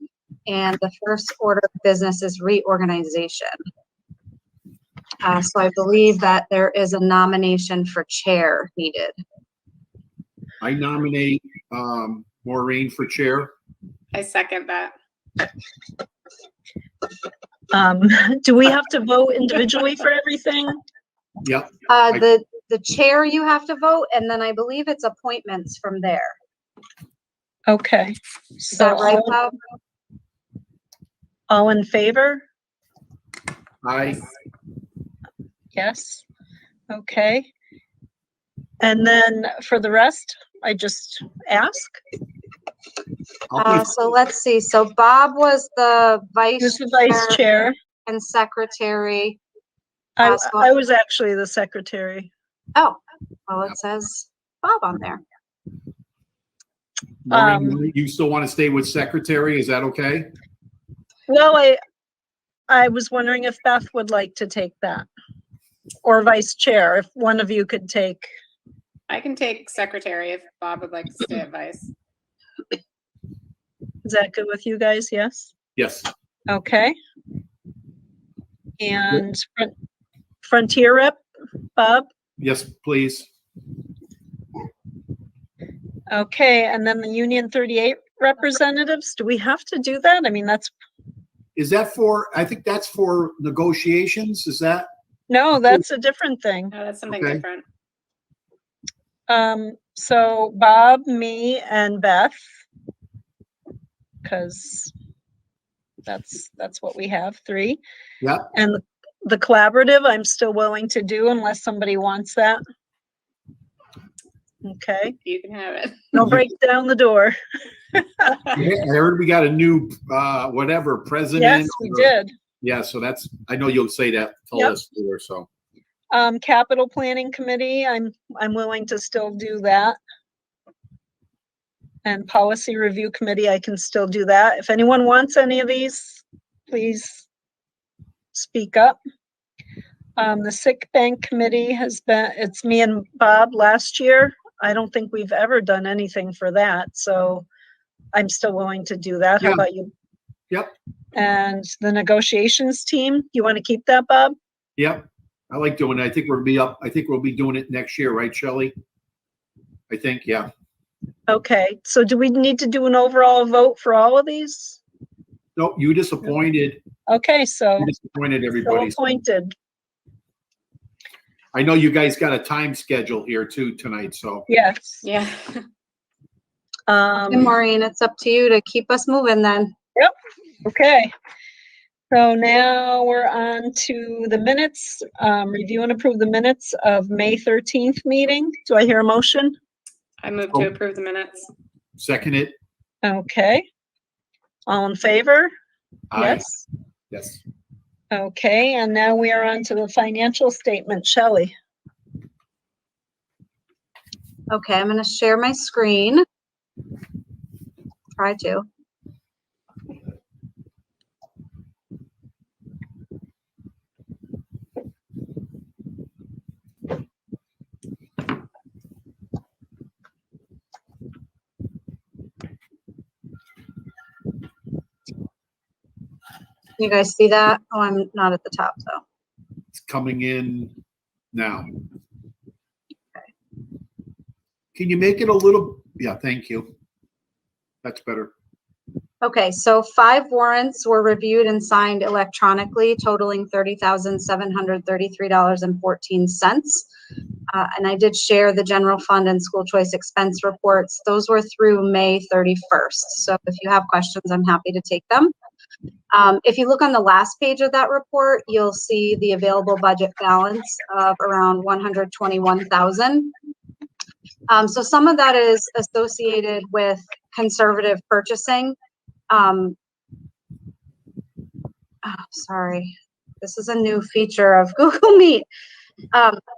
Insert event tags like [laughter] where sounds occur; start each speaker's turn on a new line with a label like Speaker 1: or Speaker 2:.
Speaker 1: And the first order of business is reorganization. Uh, So I believe that there is a nomination for chair needed.
Speaker 2: I nominate um, Maureen for chair.
Speaker 3: I second that.
Speaker 4: Um, [laughs] do we have to vote individually for everything?
Speaker 2: Yep,
Speaker 1: Uh, The, the chair you have to vote, and then I believe it's appointments from there.
Speaker 4: Okay.
Speaker 1: Is that
Speaker 4: So
Speaker 1: right,
Speaker 4: all-
Speaker 1: Bob?
Speaker 4: all in favor?
Speaker 2: I,
Speaker 4: Yes. Okay. And then for the rest, I just ask,
Speaker 2: I'll
Speaker 1: Uh,
Speaker 2: put-
Speaker 1: So let's see. So Bob was the
Speaker 4: who's
Speaker 1: vice
Speaker 4: the vice chair?
Speaker 1: and secretary.
Speaker 4: I,
Speaker 1: Awesome.
Speaker 4: I was actually the secretary.
Speaker 1: Oh, well, it says Bob on there. um,
Speaker 2: Maureen, you still want to stay with secretary? Is that okay?
Speaker 4: Well, I, I was wondering if Beth would like to take that. Or vice chair, if one of you could take,
Speaker 3: I can take secretary if Bob would like to stay at vice.
Speaker 4: is that good with you guys? Yes?
Speaker 2: Yes.
Speaker 4: Okay. And Fron- Frontier Rep, Bob?
Speaker 2: Yes, please.
Speaker 4: Okay, and then the Union 38 representatives, do we have to do that? I mean, that's,
Speaker 2: Is that for, I think that's for negotiations, is
Speaker 4: [laughs]
Speaker 2: that?
Speaker 4: no, that's a different thing.
Speaker 3: No, that's something
Speaker 2: Okay.
Speaker 3: different.
Speaker 4: Um, so Bob, me, and Beth. Because that's, that's what we have, three.
Speaker 2: Yep.
Speaker 4: And the- the collaborative, I'm still willing to do unless somebody wants that. Okay,
Speaker 3: You can have it. [laughs]
Speaker 4: don't break down the door.
Speaker 2: Yeah, I heard we got a new, uh, whatever, president.
Speaker 4: Yes, we
Speaker 2: or-
Speaker 4: did.
Speaker 2: Yeah, so that's, I know you'll say that, tell
Speaker 4: Yep.
Speaker 2: us later, so.
Speaker 4: Um, capital planning committee, I'm, I'm willing to still do that. And policy review committee, I can still do that. If anyone wants any of these, please speak up. Um, the sick bank committee has been, it's me and Bob last year. I don't think we've ever done anything for that, so I'm still willing to do that. How
Speaker 2: Yeah.
Speaker 4: about you?
Speaker 2: Yep.
Speaker 4: And the negotiations team, you want to keep that, Bob?
Speaker 2: Yep, I like doing it. I think we'll be up, I think we'll be doing it next year, right, Shelley? I think, yeah.
Speaker 4: Okay, so do we need to do an overall vote for all of these?
Speaker 2: No, you disappointed,
Speaker 4: Okay, so
Speaker 2: you disappointed
Speaker 4: so
Speaker 2: everybody. so-
Speaker 4: appointed,
Speaker 2: I know you guys got a time schedule here too tonight, so
Speaker 4: yes.
Speaker 3: Yeah.
Speaker 1: And
Speaker 4: Um,
Speaker 1: Maureen, it's up to you to keep us moving then.
Speaker 4: okay. So now we're on to the minutes, um, review and approve the minutes of May thirteenth meeting. Do I hear a motion?
Speaker 3: I move to approve the minutes.
Speaker 2: second it.
Speaker 4: Okay. All in favor?
Speaker 2: Aye.
Speaker 4: Yes.
Speaker 2: Yes.
Speaker 4: Okay, and now we are on to the financial statement. Shelley?
Speaker 1: Okay, I'm going to share my screen. Try to. You guys see that? Oh, I'm not at the top though.
Speaker 2: It's coming in now. Can you make it a little, yeah, thank you. That's better.
Speaker 1: Okay, so five warrants were reviewed and signed electronically totaling thirty thousand seven hundred thirty-three dollars and fourteen cents. Uh, and I did share the general fund and school choice expense reports. Those were through May thirty-first. So if you have questions, I'm happy to take them. Um, if you look on the last page of that report, you'll see the available budget balance of around one hundred twenty-one thousand. Um, so some of that is associated with conservative purchasing um, ah, sorry, this is a new feature of [laughs] Google Meet. Um,